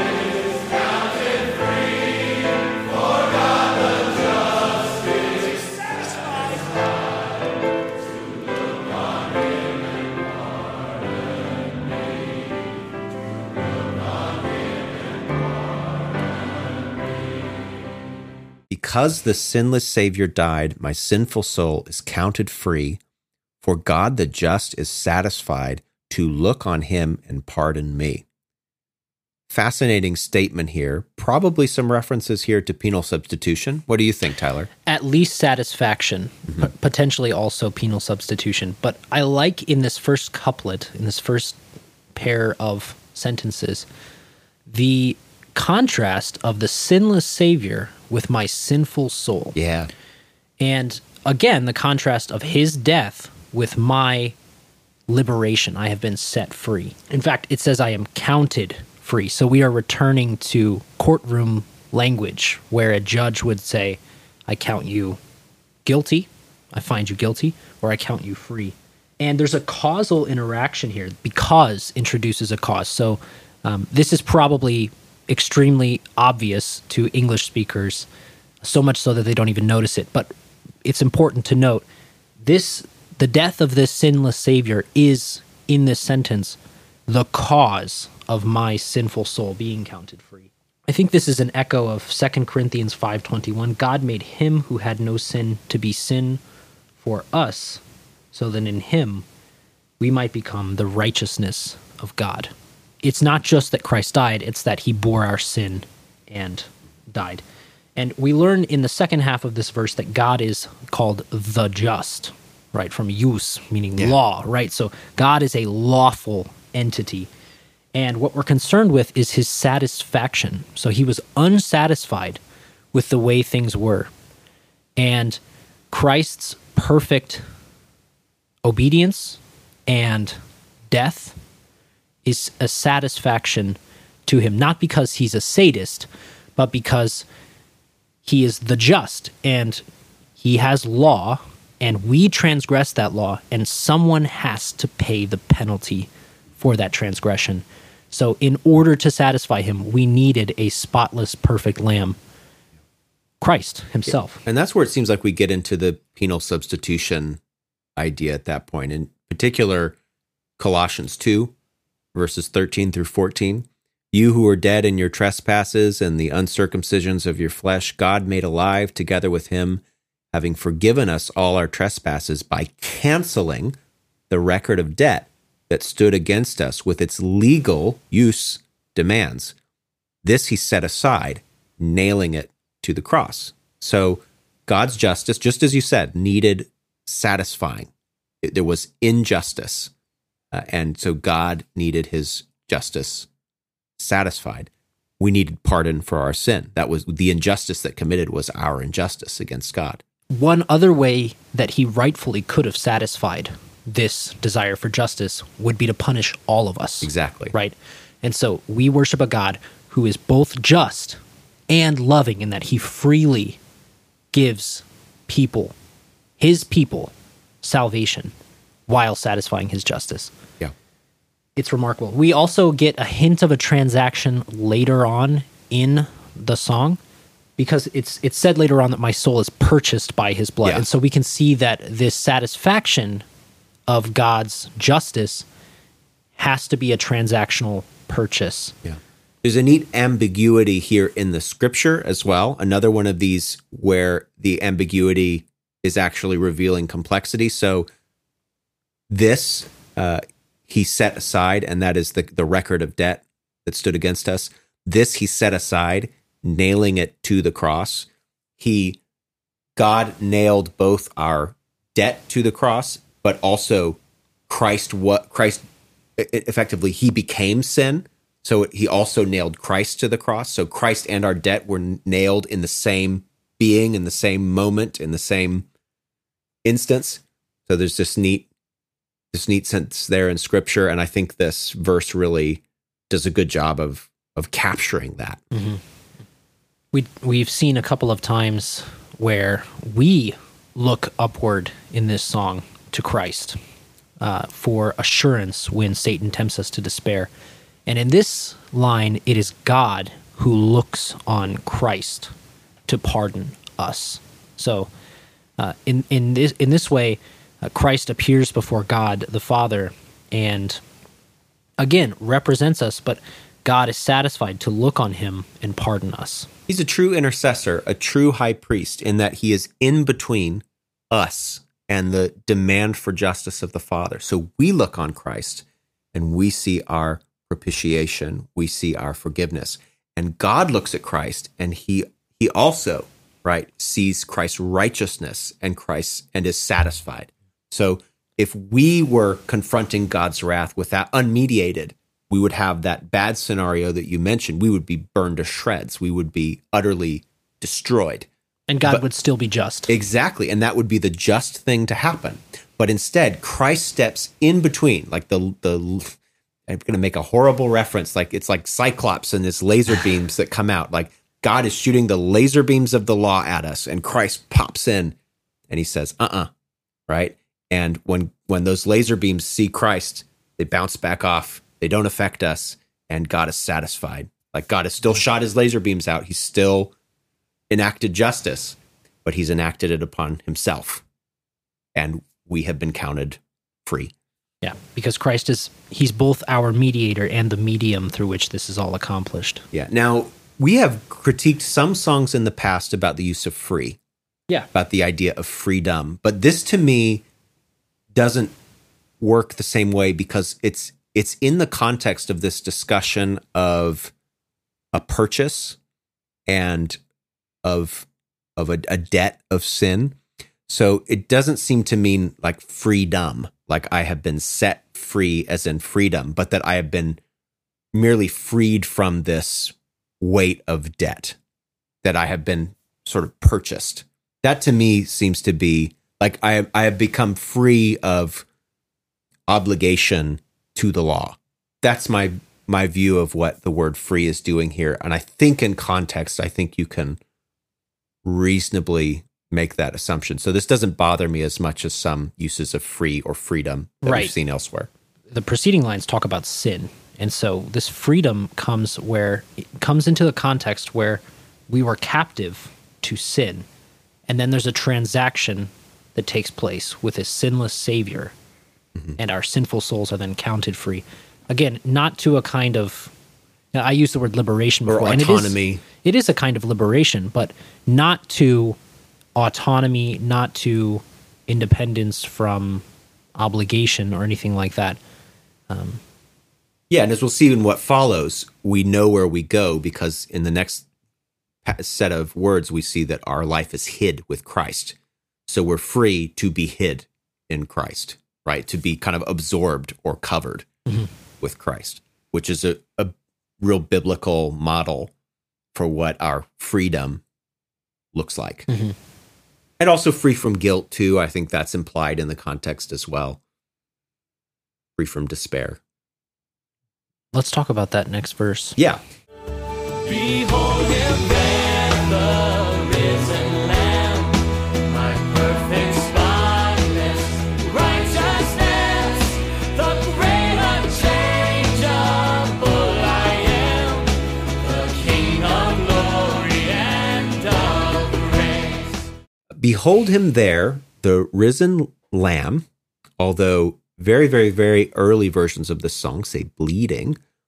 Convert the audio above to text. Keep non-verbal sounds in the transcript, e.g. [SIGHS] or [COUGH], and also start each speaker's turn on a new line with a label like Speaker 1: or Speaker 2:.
Speaker 1: Because the sinless Savior died, my sinful soul is counted free. For God the just is satisfied to look on him and pardon me. Fascinating statement here. Probably some references here to penal substitution. What do you think, Tyler?
Speaker 2: At least satisfaction, mm-hmm. p- potentially also penal substitution. But I like in this first couplet, in this first pair of sentences, the contrast of the sinless Savior with my sinful soul.
Speaker 1: Yeah.
Speaker 2: And again, the contrast of his death with my liberation. I have been set free. In fact, it says I am counted free. So we are returning to courtroom language where a judge would say, I count you guilty, I find you guilty, or I count you free. And there's a causal interaction here because introduces a cause. So um, this is probably extremely obvious to English speakers, so much so that they don't even notice it. But it's important to note this the death of this sinless savior is in this sentence the cause of my sinful soul being counted free. I think this is an echo of 2 corinthians 5.21 god made him who had no sin to be sin for us so that in him we might become the righteousness of god it's not just that christ died it's that he bore our sin and died and we learn in the second half of this verse that God is called the just, right? From ius, meaning law, right? So God is a lawful entity. And what we're concerned with is his satisfaction. So he was unsatisfied with the way things were. And Christ's perfect obedience and death is a satisfaction to him, not because he's a sadist, but because he is the just and he has law and we transgress that law and someone has to pay the penalty for that transgression so in order to satisfy him we needed a spotless perfect lamb christ himself
Speaker 1: And that's where it seems like we get into the penal substitution idea at that point. In particular, Colossians 2, verses 13 through 14. You who were dead in your trespasses and the uncircumcisions of your flesh, God made alive together with him, having forgiven us all our trespasses by canceling the record of debt that stood against us with its legal use demands. This he set aside, nailing it to the cross. So God's justice, just as you said, needed satisfying. There was injustice. Uh, and so God needed his justice satisfied. We needed pardon for our sin. That was the injustice that committed was our injustice against God.
Speaker 2: one other way that he rightfully could have satisfied this desire for justice would be to punish all of us
Speaker 1: Exactly.
Speaker 2: right? And so we worship a God who is both just and loving in that he freely gives people, his people, salvation while satisfying his justice. It's remarkable. We also get a hint of a transaction later on in the song because it's it's said later on that my soul is purchased by his blood.
Speaker 1: Yeah.
Speaker 2: And so we can see that this satisfaction of God's justice has to be a transactional purchase.
Speaker 1: Yeah. There's a neat ambiguity here in the scripture as well. Another one of these where the ambiguity is actually revealing complexity. So this uh, he set aside, and that is the the record of debt that stood against us. This he set aside, nailing it to the cross. He God nailed both our debt to the cross, but also Christ what Christ effectively he became sin. So he also nailed Christ to the cross. So Christ and our debt were nailed in the same being, in the same moment, in the same instance. So there's this neat, this neat sense there in Scripture, and I think this verse really does a good job of of capturing that.
Speaker 2: We we've seen a couple of times where we look upward in this song to Christ uh, for assurance when Satan tempts us to despair, and in this line, it is God who looks on Christ to pardon us. So, uh, in in this in this way, uh, Christ appears before God the Father and again represents us but God is satisfied to look on him and pardon us.
Speaker 1: He's a true intercessor, a true high priest, in that he is in between us and the demand for justice of the Father. So we look on Christ and we see our propitiation, we see our forgiveness. And God looks at Christ and he he also, right, sees Christ's righteousness and Christ and is satisfied. So if we were confronting God's wrath with that unmediated, we would have that bad scenario that you mentioned. We would be burned to shreds. We would be utterly destroyed.
Speaker 2: And God
Speaker 1: But-
Speaker 2: would still be just.
Speaker 1: Exactly. And that would be the just thing to happen. But instead, Christ steps in between, like the, the, I'm going to make a horrible reference. Like it's like Cyclops and his laser [SIGHS] beams that come out. Like God is shooting the laser beams of the law at us, and Christ pops in and he says, uh uh right? And when, when those laser beams see Christ, they bounce back off. They don't affect us, and God is satisfied. Like God has still shot his laser beams out. He's still enacted justice, but he's enacted it upon himself. And we have been counted free.
Speaker 2: Yeah, because Christ is he's both our mediator and the medium through which this is all accomplished.
Speaker 1: Yeah. Now, we have critiqued some songs in the past about the use of free,
Speaker 2: Yeah.
Speaker 1: about the idea of freedom, but this to me doesn't work the same way because it's it's in the context of this discussion of a purchase and of of a, a debt of sin. So it doesn't seem to mean like freedom, like I have been set free as in freedom, but that I have been merely freed from this weight of debt that I have been sort of purchased. That to me seems to be like I I have become free of obligation to the law. That's my my view of what the word free is doing here. And I think in context, I think you can reasonably make that assumption. So this doesn't bother me as much as some uses of free or freedom that
Speaker 2: Right.
Speaker 1: we've seen elsewhere.
Speaker 2: The preceding lines talk about sin. And so this freedom comes where it comes into the context where we were captive to sin. And then there's a transaction that takes place with a sinless savior. Mm-hmm. And our sinful souls are then counted free. Again, not to a kind of I used the word liberation
Speaker 1: Or
Speaker 2: before. and it is-
Speaker 1: autonomy.
Speaker 2: it is a kind of liberation, but not to autonomy, not to independence from obligation or anything like that.
Speaker 1: Um, yeah, and as we'll see in what follows, we know where we go because in the next set of words, we see that our life is hid with Christ. So we're free to be hid in Christ, right? To be kind of absorbed or covered with Christ, which is a, a real biblical model for what our freedom looks like.
Speaker 2: Mhm.
Speaker 1: And also free from guilt, too. I think that's implied in the context as well. Free from despair.
Speaker 2: Let's talk about that next verse.
Speaker 1: Yeah.
Speaker 3: Behold him
Speaker 1: Behold him there, the risen lamb, although very, very, very early versions of this song say bleeding.